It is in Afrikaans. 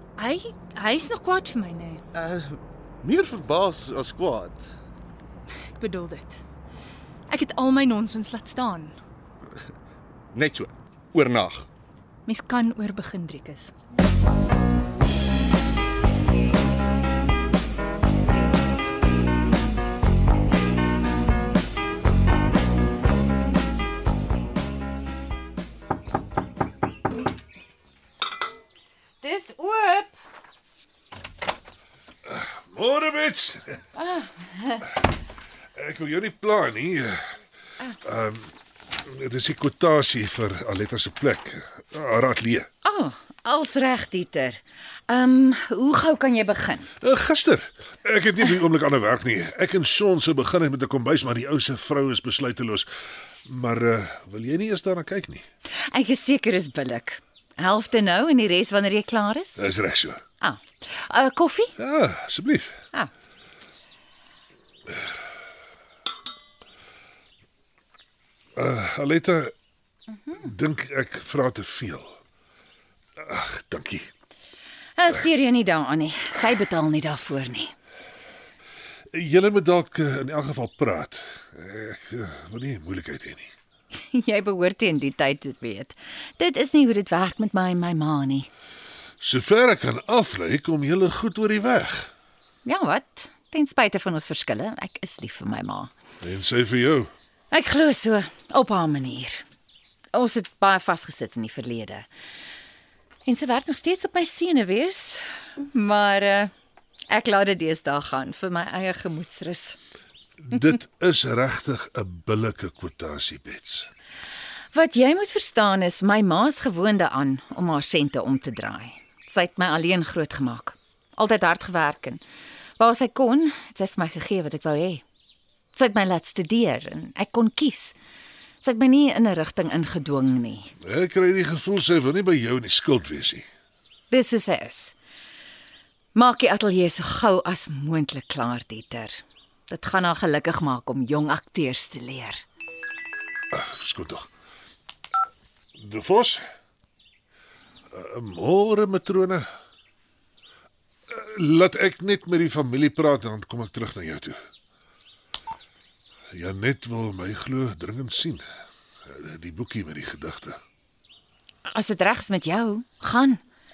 Hy hy's nog kwaad vir my nee. nê. Uh meer verbaas as kwaad. Ek bedoel dit. Ek het al my nonsens laat staan. Net so. Oornag. Mens kan oor begin driekus. Dis oop. Môre Bets. Ah. Ek wil jou nie pla nie. Ehm um, dis 'n kwotasie vir Aletta se plek, haar ateljee. Ah, oh, als reg Dieter. Ehm, um, hoe gou kan jy begin? Uh, gister. Ek het nie by die oomblik ander werk nie. Ek en Sean se begin het met 'n kombuis, maar die ou se vrou is besluiteloos. Maar uh, wil jy nie eers daarna kyk nie? Ek is seker is billik. Helfte nou en die res wanneer jy klaar is. Dis reg so. Ah. Uh, koffie? Ja, asseblief. Ah. Aletta dink ek vra te veel. Ag, dankie. Uh, stuur jy nie daaraan nie. Sy betaal nie daarvoor nie. Julle moet dalk eh, in elk geval praat. Ek eh, wil nie moeilikheid hê nie. jy behoort teen die tyd te weet. Dit is nie hoe dit werk met my en my ma nie. Sover ek kan aflei, kom julle goed oor die weg. Ja, wat? Ten spyte van ons verskille, ek is lief vir my ma. En sê vir jou, Ek glo so op haar manier. Ons het baie vasgesit in die verlede. En sy werk nog steeds op my senuwees, maar uh, ek laat dit deesdae gaan vir my eie gemoedsrus. dit is regtig 'n billike kwotasie bets. Wat jy moet verstaan is my ma's gewoonde aan om haar sente om te draai. Sy het my alleen grootgemaak. Altyd hard gewerk en waar sy kon, het sy vir my gegee wat ek wou hê. Sy het my laat studeer en ek kon kies. Sy het my nie in 'n rigting ingedwing nie. Ek kry die gevoel sy wil nie by jou in die skuld wees nie. Dis hoe sy is. Maak die ateljee so gou as moontlik klaar, Dieter. Dit gaan haar gelukkig maak om jong akteurs te leer. Skoon tog. De Vos. Eh, Môre matrone. Eh, Laat ek net met die familie praat en dan kom ek terug na jou toe. Janet wil my glo dringend sien. Eh, Die boekie met die gedigte. As dit regs met jou gaan.